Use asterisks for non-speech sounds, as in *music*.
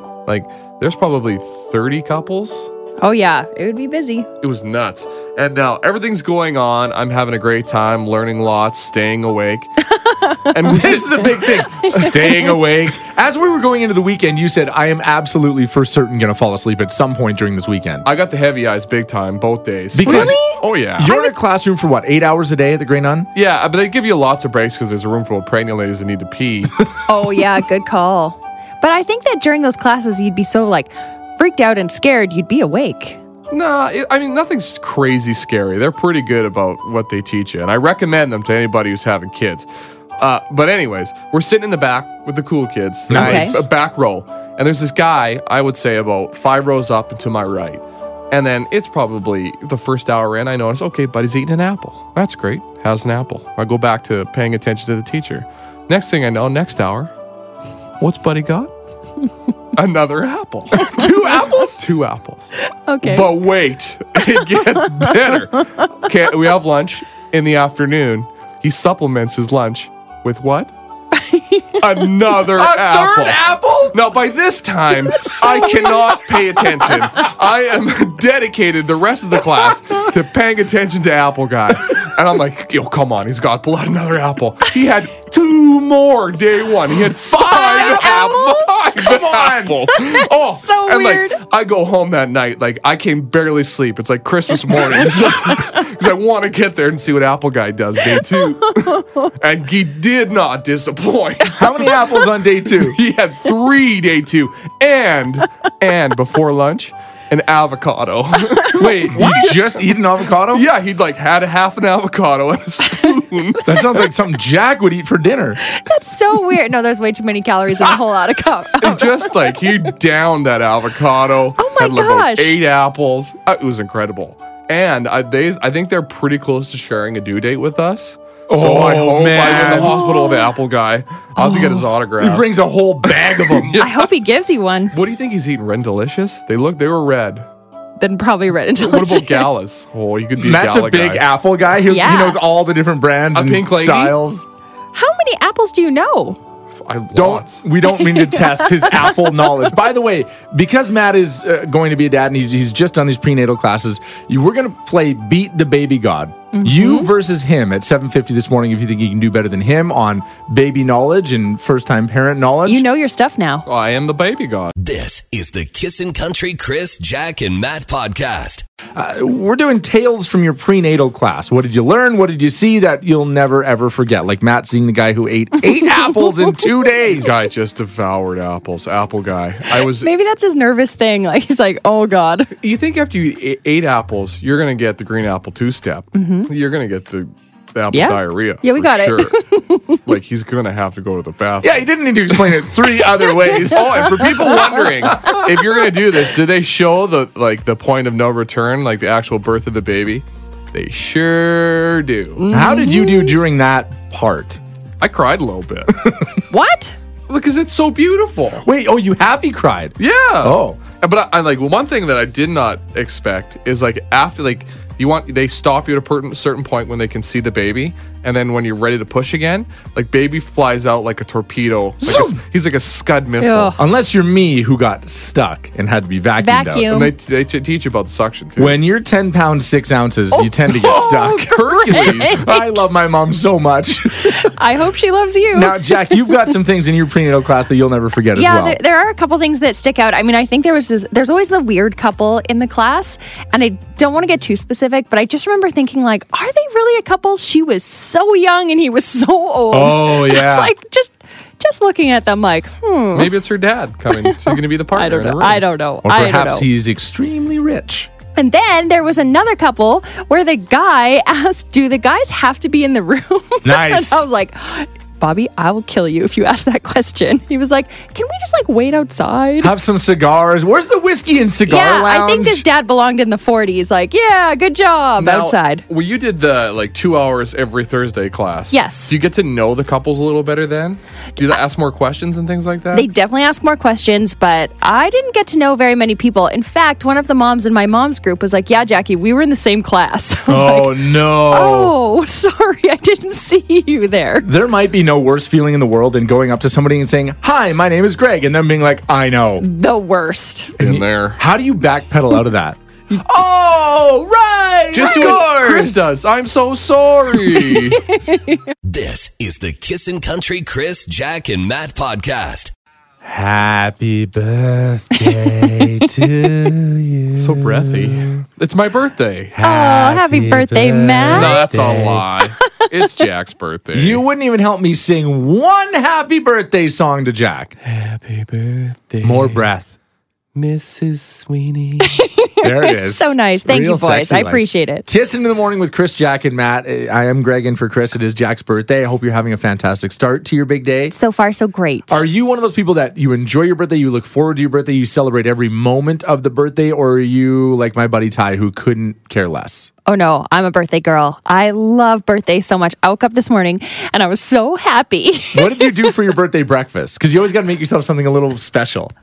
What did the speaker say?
Like, there's probably 30 couples. Oh, yeah. It would be busy. It was nuts. And now everything's going on. I'm having a great time, learning lots, staying awake. *laughs* *laughs* and we This is a big thing. Staying awake. As we were going into the weekend, you said, I am absolutely for certain going to fall asleep at some point during this weekend. I got the heavy eyes big time both days. Because- Really? Oh yeah. You're in a classroom for what, eight hours a day at the Grey Nun? yeah, uh, but they give you lots of breaks because there's a room full of pregnant ladies that need to pee. *laughs* Oh, yeah. Good call. But I think that during those classes, you'd be so like freaked out and scared, you'd be awake. nah, it, I mean nothing's crazy scary. They're pretty good about what they teach you, and I recommend them to anybody who's having kids. Uh, but anyways, we're sitting in the back with the cool kids. Nice. a back row, and there's this guy. I would say about five rows up and to my right. And then it's probably the first hour in. I notice, okay, buddy's eating an apple. That's great. Has an apple. I go back to paying attention to the teacher. Next thing I know, next hour, what's buddy got? *laughs* Another apple. *laughs* Two apples? *laughs* Two apples. Okay. But wait, it gets better. Okay, we have lunch in the afternoon. He supplements his lunch with what? *laughs* Another apple. Third apple? Now, by this time, *laughs* I cannot *laughs* pay attention. I am dedicated the rest of the class to paying attention to Apple Guy. And I'm like, yo, come on, he's got blood, another apple. He had two more day one. He had five, apples? apples. *laughs* Five apples. *laughs* Oh, so and weird. like, I go home that night, like, I can barely sleep. It's like Christmas morning. Because *laughs* I want to get there and see what Apple Guy does day two. and he did not disappoint. How many apples on day two? He had three day two, and and before lunch, an avocado. *laughs* Wait, you just eat an avocado? yeah, he'd like had a half an avocado and a spoon. *laughs* That sounds like something Jack would eat for dinner. That's so weird. No, there's way too many calories in a whole lot of cup. *laughs* It just like he downed that avocado. Oh my had like gosh. eight apples. Uh, it was incredible. And I, they, I think they're pretty close to sharing a due date with us. So I Oh, hope I'm in man. the hospital with the apple guy. I'll have to get his autograph. He brings a whole bag of them. *laughs* I hope he gives you one. what do you think he's eating? Red Delicious? They look, they were red. Then probably read into What about Gallus? Oh, you could be Matt's a a Gala big guy. apple guy. He, Yeah. he knows all the different brands A and pink lady? styles. How many apples do you know? I Don't lots. we don't mean to *laughs* test his apple knowledge. By the way, because Matt is uh, going to be a dad and he's, he's just done these prenatal classes, you, we're going to play Beat the Baby God. You mm-hmm. versus him at 7:50 this morning. If you think you can do better than him on baby knowledge and first time parent knowledge, You know your stuff now. I am the baby god. This is the Kissin' Country Chris, Jack, and Matt podcast. Uh, we're doing tales from your prenatal class. What did you learn? What did you see that you'll never ever forget? Like Matt seeing the guy who ate eight *laughs* apples in two days. Guy just devoured apples. Apple guy. I was. Maybe that's his nervous thing. Like he's like, oh god. You think after you eat eight apples, you're gonna get the green apple two step. Mm-hmm. You're gonna get the, the apple Mm-hmm. Yeah. diarrhea. Yeah, we for got it. sure. *laughs* like he's gonna have to go to the bathroom. Yeah, he didn't need to explain it three other ways. *laughs* Oh, and for people wondering if you're gonna do this, do they show the like the point of no return, like the actual birth of the baby? They sure do. How did you do during that part? I cried a little bit *laughs* What? because it's so beautiful. Wait, oh, you happy cried? Yeah. Oh. But I, I like one thing that I did not expect is like after like you want they stop you at a certain point when they can see the baby, and then when you're ready to push again, like baby flies out like a torpedo. Like a s- Zoom. he's like a scud missile. Ugh. Unless you're me who got stuck and had to be vacuumed Vacuum. And they, they t- teach you about the suction too. When you're 10 pounds, 6 ounces, you tend to get oh, *laughs* stuck. Hercules. I love my mom so much. *laughs* I hope she loves you. now, Jack, you've got some things in your prenatal class that you'll never forget yeah, as well. there, there are a couple things that stick out. I mean, I think there was this. There's always the weird couple in the class, and I don't want to get too specific, but I just remember thinking, like, are they really a couple? She was so young and he was so old. Oh, *laughs* yeah. it's like just, just looking at them, like, hmm. Maybe it's her dad coming. She's going to be the partner. *laughs* I don't in the know. room. I don't know. or I perhaps know. he's extremely rich. And then there was another couple where the guy *laughs* asked, "Do the guys have to be in the room?" *laughs* Nice. I was like, "Bobby, I will kill you if you ask that question." He was like, "Can we just like wait outside?" Have some cigars. Where's the whiskey and cigar yeah, lounge? I think this dad belonged in the 40s. Like, yeah, good job Now, outside. Well, you did the like two hours every Thursday class. Yes. Do you get to know the couples a little better then? Do you ask more questions and things like that? They definitely ask more questions, but I didn't get to know very many people. In fact, one of the moms in my mom's group was like, "Yeah, Jackie, we were in the same class." *laughs* I was Oh, like, no. "Oh, *laughs* sorry, I didn't see you there." There might be no worse feeling in the world than going up to somebody and saying, Hi, my name is Greg, and them being like, I know. The worst. in there. How do you backpedal out of that? *laughs* Oh, right. Just of do what. Chris does. I'm so sorry. *laughs* This is the Kissin' Country Chris, Jack, and Matt podcast. Happy birthday *laughs* to you. so breathy. It's my birthday. Oh, happy birthday, Matt. No, that's a lie. It's Jack's birthday. You wouldn't even help me sing one happy birthday song to Jack. happy birthday, More breath. Mrs. Sweeney. *laughs* There it is. So nice. Thank you, boys. sexy I like. appreciate it. Kiss into the morning with Chris, Jack, and Matt. I am Greg in for Chris. It is Jack's birthday. I hope you're having a fantastic start to your big day. So far, so great. Are you one of those people that you enjoy your birthday, you look forward to your birthday, you celebrate every moment of the birthday, or are you like my buddy Ty who couldn't care less? Oh no, I'm a birthday girl. I love birthdays so much. I woke up this morning and I was so happy. What did you do *laughs* for your birthday breakfast? Because you always got to make yourself something a little special.